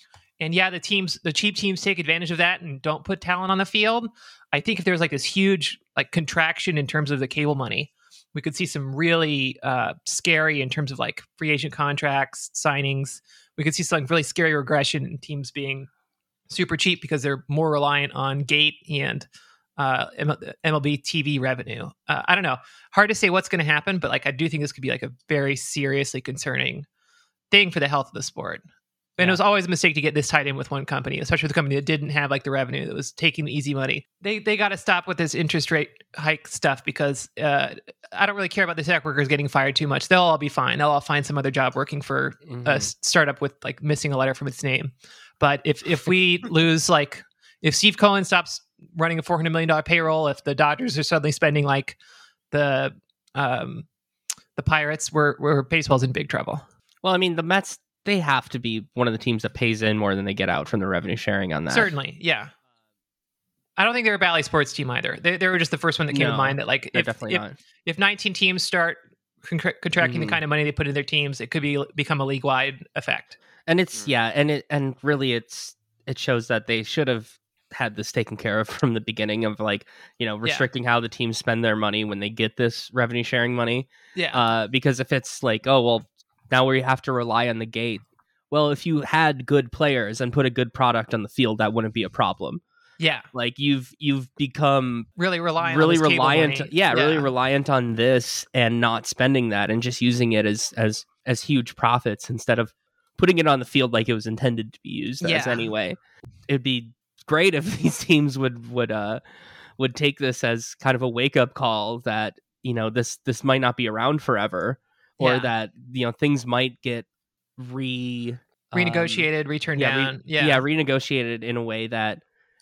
And yeah, the teams, the cheap teams take advantage of that and don't put talent on the field. I think if there's like this huge like contraction in terms of the cable money, we could see some really uh, scary in terms of like free agent contracts, signings. We could see some really scary regression in teams being super cheap because they're more reliant on gate and uh, MLB TV revenue. Uh, I don't know. Hard to say what's going to happen, but like I do think this could be like a very seriously concerning thing for the health of the sport. And it was always a mistake to get this tied in with one company, especially with a company that didn't have like the revenue that was taking the easy money. They they got to stop with this interest rate hike stuff because uh, I don't really care about the tech workers getting fired too much. They'll all be fine. They'll all find some other job working for a Mhm. s- startup with like missing a letter from its name. But if if we lose like if Steve Cohen stops running a four hundred million dollar payroll, if the Dodgers are suddenly spending like the um the Pirates, we're we're baseball's in big trouble. Well, I mean, the Mets they have to be one of the teams that pays in more than they get out from the revenue sharing on that. Certainly, yeah. I don't think they're a Bally sports team either. They, they were just the first one that came to mind that like if, definitely if, not. if 19 teams start contra- contracting Mhm. the kind of money they put in their teams, it could be become a league wide effect. And it's Mm. yeah, and it and really it's it shows that they should have had this taken care of from the beginning of like you know restricting how the teams spend their money when they get this revenue sharing money Yeah, uh because if it's like oh well now we have to rely on the gate well, if you had good players and put a good product on the field, that wouldn't be a problem. Yeah, Like you've you've become really reliant. really on reliant money. yeah, really reliant on this and not spending that and just using it as as as huge profits instead of putting it on the field like it was intended to be used as anyway it'd be great if these teams would would uh would take this as kind of a wake up call that you know this this might not be around forever or Yeah. that you know things might get re um, renegotiated, returned yeah, re- down. yeah, yeah renegotiated in a way that